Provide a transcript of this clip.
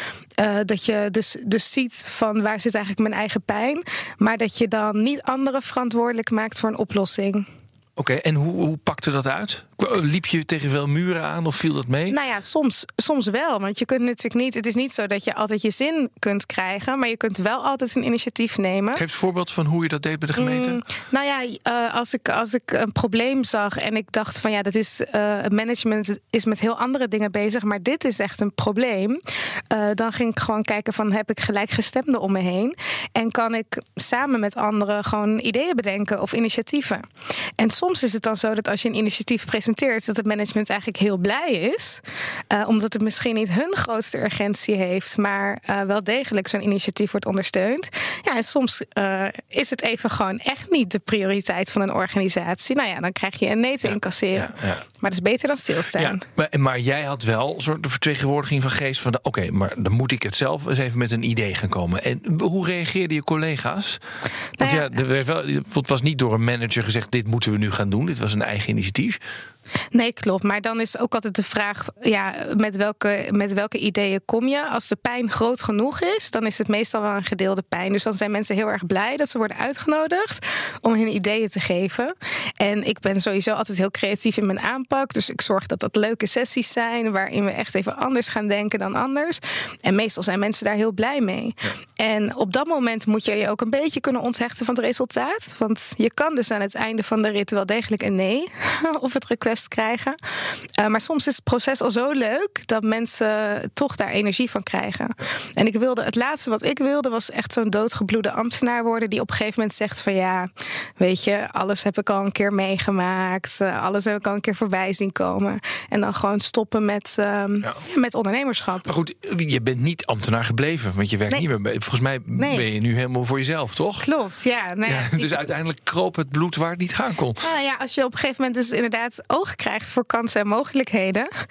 eh, dat je dus, dus ziet van waar zit eigenlijk mijn eigen pijn, maar dat je dan niet anderen verantwoordelijk maakt voor een oplossing. Oké, en hoe, hoe pakte dat uit? Liep je tegen veel muren aan of viel dat mee? Nou ja, soms, soms wel. Want je kunt natuurlijk niet. Het is niet zo dat je altijd je zin kunt krijgen. Maar je kunt wel altijd een initiatief nemen. Geef eens een voorbeeld van hoe je dat deed bij de gemeente. Mm, nou ja, eh, als, ik, als ik een probleem zag en ik dacht van ja, dat is het management is met heel andere dingen bezig, maar dit is echt een probleem. eh, dan ging ik gewoon kijken van heb ik gelijkgestemden om me heen en kan ik samen met anderen gewoon ideeën bedenken of initiatieven. En soms is het dan zo dat als je een initiatief presenteert, dat het management eigenlijk heel blij is, eh, omdat het misschien niet hun grootste urgentie heeft, maar eh, wel degelijk zo'n initiatief wordt ondersteund. Ja, en soms eh, is het even gewoon echt niet de prioriteit van een organisatie. Nou ja, dan krijg je een nee te incasseren. ja, ja. Maar dat is beter dan stilstaan. Ja, maar, maar jij had wel een soort de vertegenwoordiging van geest van... oké, maar dan moet ik het zelf eens even met een idee gaan komen. En hoe reageerden je collega's? Want Nou ja, ja, er werd wel, het was niet door een manager gezegd... dit moeten we nu gaan doen, dit was een eigen initiatief. Nee, klopt. Maar dan is ook altijd de vraag: ja, met, welke, met welke ideeën kom je? Als de pijn groot genoeg is, dan is het meestal wel een gedeelde pijn. Dus dan zijn mensen heel erg blij dat ze worden uitgenodigd om hun ideeën te geven. En ik ben sowieso altijd heel creatief in mijn aanpak. Dus ik zorg dat dat leuke sessies zijn waarin we echt even anders gaan denken dan anders. En meestal zijn mensen daar heel blij mee. En op dat moment moet je je ook een beetje kunnen onthechten van het resultaat. Want je kan dus aan het einde van de rit wel degelijk een nee op het request krijgen. Uh, maar soms is het proces al zo leuk dat mensen toch daar energie van krijgen. En ik wilde, het laatste wat ik wilde was echt zo'n doodgebloede ambtenaar worden die op een gegeven moment zegt van ja, weet je, alles heb ik al een keer meegemaakt, uh, alles heb ik al een keer voorbij zien komen. En dan gewoon stoppen met, um, ja. Ja, met ondernemerschap. Maar goed, je bent niet ambtenaar gebleven, want je werkt Nee. niet meer bij. Volgens mij Nee. ben je nu helemaal voor jezelf, toch? Klopt, ja. Nou ja, dus uiteindelijk kroop het bloed waar het niet gaan kon. Nou ja, als je op een gegeven moment dus inderdaad oog krijgt voor kansen en mogelijkheden.